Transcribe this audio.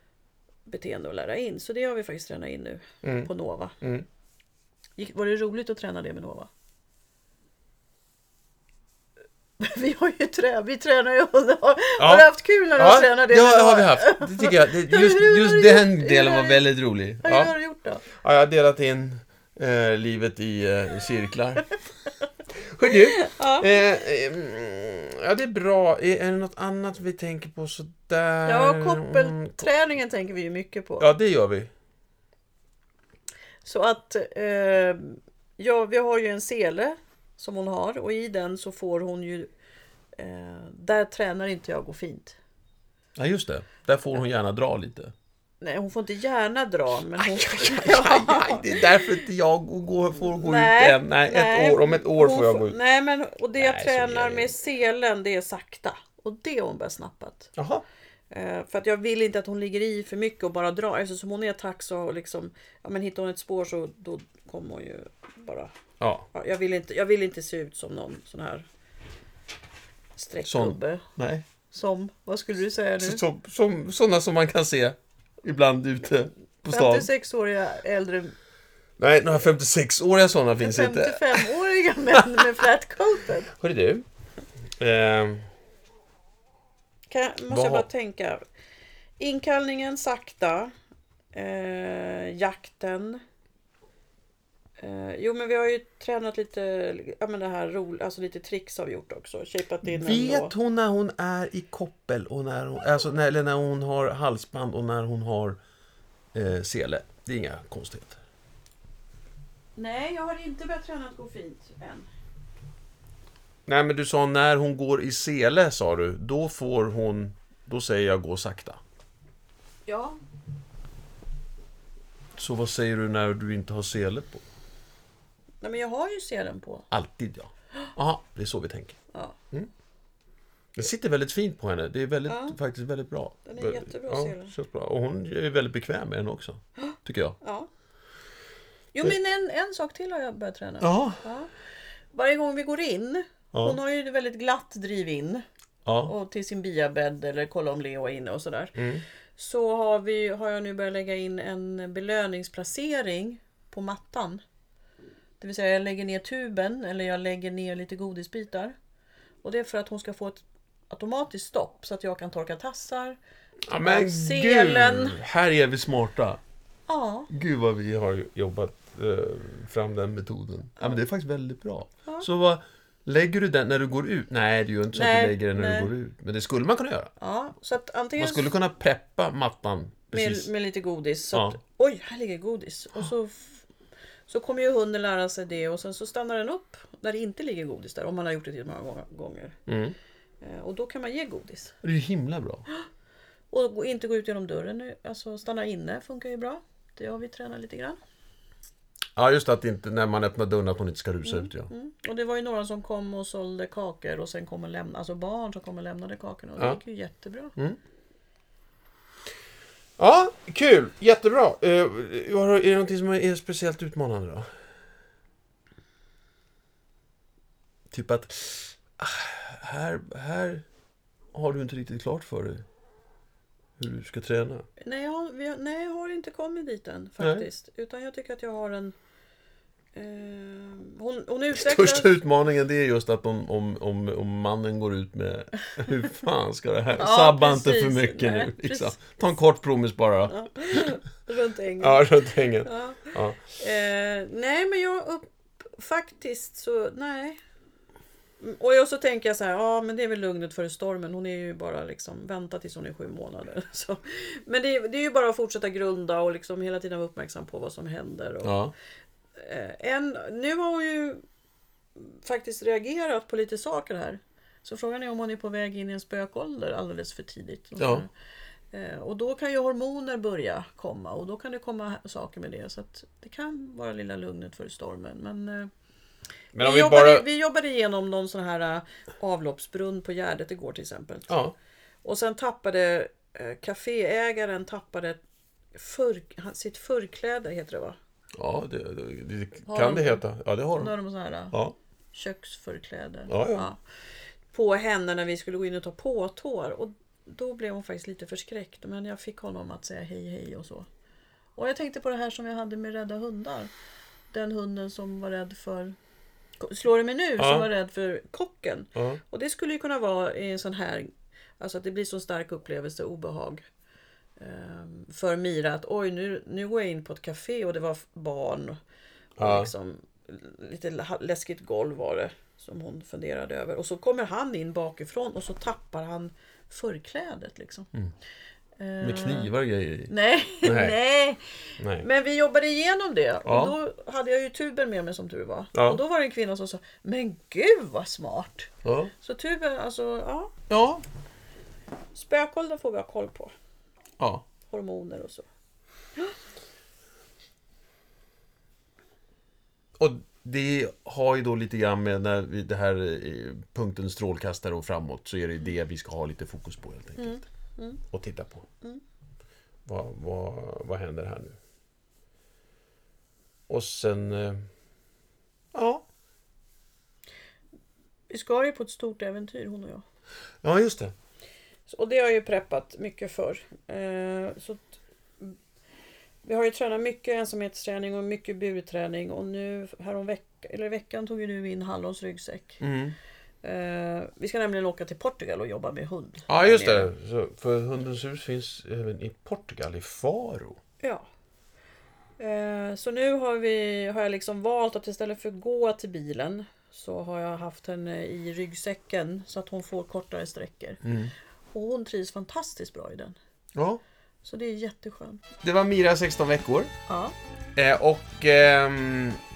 beteende att lära in. Så det har vi faktiskt tränat in nu Mm. på Nova. Mm. Gick- Var det roligt att träna det med Nova? Vi har ju trä, vi tränar ju och har, har du haft kul när du har tränat det? ja, med det har Nova? vi haft. Det tycker jag. Det, just hur har just du den gjort? delen Hur var har- väldigt rolig. Ja, hur har Ja. du gjort då? Ja, jag har delat in eh, livet i eh, cirklar. Hör du, Ja. eh, eh, mm, ja det är bra. Eh, Är, är det något annat vi tänker på sådär? Ja, Mm, koppelträningen tänker vi ju mycket på. Ja, det gör vi. Så att, eh, ja, vi har ju en sele som hon har och i den så får hon ju, eh, där tränar inte jag gå fint. Ja, just det. Där får hon gärna dra lite. Nej, hon får inte gärna dra, men hon... Aj, aj, det är därför inte jag går- går, får gå Nej, ut än. Nej, nej. ett år. Om ett år Hon får jag gå ut. Nej, men och det jag Nej, så tränar gör jag med selen, det är sakta. Och det har hon börjat snappat. Jaha. Eh, för att jag vill inte att hon ligger i för mycket och bara drar. Eftersom hon är tax och liksom, ja men hittar hon ett spår så då kommer hon ju bara... Ja, Ja, jag, vill inte, jag vill inte se ut som någon sån här streckgubbe. nej. Som, vad skulle du säga nu? Så- Som, som, sådana som man kan se ibland ute på stan. 56-åriga äldre, Nej, några 56-åriga sådana finns inte. 55-åriga män med flatcoatet. Hörru du. Ehm, Kan, jag- måste Vad jag har- bara tänka. Inkallningen sakta. Eh, jakten. Eh, jo men vi har ju tränat lite, ja men det här roligt, alltså lite tricks har vi gjort också. Shapat in en låt. vet hon när hon är i koppel och när hon, alltså när, eller när hon har halsband och när hon har eh, sele? Det är inga konstigheter. Nej jag har inte börjat träna att gå fint än. Nej, men du sa när hon går i sele, sa du. Då får hon, då säger jag gå sakta. Ja. Så vad säger du när du inte har sele på? Nej men jag har ju selen på. Alltid ja. Aha, det är så vi tänker. Ja, Den sitter väldigt fint på henne. Det är väldigt, Ja. faktiskt väldigt bra. Den är jättebra, ja, ser du. känns bra. Och hon är väldigt bekväm med den också. Tycker jag. ja. Jo men en, en sak till har jag börjat träna. Ja. Ja. Varje gång vi går in. Ja. Hon har ju väldigt glatt driv in. ja. och till sin biabädd eller kolla om Leo är inne och sådär. Mm. Så har, vi, har jag nu börjat lägga in en belöningsplacering på mattan. Det vill säga jag lägger ner tuben eller jag lägger ner lite godisbitar. Och det är för att hon ska få ett automatiskt stopp så att jag kan torka tassar. ja men Selen. gud! Här är vi smarta. Ja, Gud vad vi har jobbat eh, fram den metoden. Ja, men det är faktiskt väldigt bra. Så vad, lägger du den när du går ut? Nej, det är ju inte så att Nej, du lägger den när nej. du går ut. Men det skulle man kunna göra. ja. så att antingen Man skulle kunna preppa mattan. med, Precis. med lite godis. Så Ja. att, oj, här ligger godis. Och så, f- så kommer ju hunden lära sig det och sen så stannar den upp när det inte ligger godis där. Om man har gjort det till många gånger- gånger. Mm. Eh, Och då kan man ge godis. Det är ju himla bra. Och gå- inte gå ut genom dörren. nu. Alltså stanna inne funkar ju bra. Det har vi tränat lite grann. Ja, just att inte, när man öppnar dörren att man inte ska rusa ut. Ja. Mm. Och det var ju några som kom och sålde kakor och sen kom och lämnade, alltså barn som kom och lämnade kakorna. Och det Ja. gick ju jättebra. Ja, kul! Jättebra! Eh, har- är det någonting som är speciellt utmanande då? Typ att ah, här, här har du inte riktigt klart för dig hur du ska träna. Nej, jag har, vi har, nej, jag har inte kommit dit än faktiskt. Utan jag tycker att jag har en... Eh, hon, hon utvecklas... Första utmaningen det är just att om, om, om, om mannen går ut med hur fan ska det här? Ja, Sabba inte för precis. mycket Nej, nu. Liksom. precis. Ta en kort promis bara. Ja, runt ängen. Ja, runt hängen. Ja. Ja. Eh, nej men jag upp, faktiskt så nej. Mm, Och jag så tänker jag så här, ja men det är väl lugnet före stormen. Hon är ju bara liksom, vänta tills hon är sju månader. Så. Men det, är- det är ju bara att fortsätta grunda och liksom hela tiden vara uppmärksam på vad som händer. Och, Ja. eh, en, nu har hon ju faktiskt reagerat på lite saker här. Så frågan är om hon är på väg in i en spökålder alldeles för tidigt. Och, så Ja. här. Eh, och då kan ju hormoner börja komma och då kan det komma saker med det. Så att det kan vara lilla lugnet för stormen. Men, eh, Men vi, jobbade, vi jobbade igenom någon sån här eh, avloppsbrunn på Gärdet igår till exempel. Ja. Och sen tappade eh, kaféägaren tappade för, han- sitt förkläde, heter det va? Ja, det, det, det Har kan de det det? heta. Ja, det har Nu de. har de sån här eh, Ja, köksförkläde. Ja, ja. På henne när vi skulle gå in och ta påtår. Och då blev hon faktiskt lite förskräckt. Men jag fick honom att säga hej hej och så. Och jag tänkte på det här som jag hade med rädda hundar. Den hunden som var rädd för Slår det mig nu Ja. som var rädd för kocken. ja. Och det skulle ju kunna vara i en sån här Alltså att det blir så stark upplevelse, obehag. ehm, För Mira att oj nu, nu går jag in på ett café och det var f- barn. Och Ja. liksom, lite la- läskigt golv var det som hon funderade över. Och så kommer han in bakifrån och så tappar han förklädet. Liksom. Mm. Ehm, Med knivar och grejer i. Nej, Nej. nej. Nej. men vi jobbade igenom det. Ja. Och då hade jag ju tuben med mig som tur var. Ja. Och då var det en kvinna som sa Men gud vad smart! Ja. Så tuben, alltså ja. Ja. Spökåldern får vi ha koll på. ja. Hormoner och så. Och det har ju då lite grann med när vi, det här eh, punkten strålkastare och framåt så är det det vi ska ha lite fokus på helt enkelt. Och titta på. Vad, vad, vad händer här nu? Och sen... eh, Ja, Vi ska ju på ett stort äventyr hon och jag. ja just det. Så- Och det har jag ju preppat mycket för. Eh, så att, mm, vi har ju tränat mycket ensamhetsträning och mycket burträning och nu härom veck- eller i veckan tog ju du in Hallons ryggsäck. Mm. Eh, vi ska nämligen åka till Portugal och jobba med hund. Ja, just där nere. det. Så, för Hundens hus finns även i Portugal, i Faro. Ja. Eh, Så nu har, vi, har jag liksom valt att istället för att gå till bilen så har jag haft henne i ryggsäcken så att hon får kortare sträckor. Mm. Och hon trivs fantastiskt bra i den. Ja. Så det är jätteskönt. Det var Mira 16 veckor. Ja. Eh, och ehm,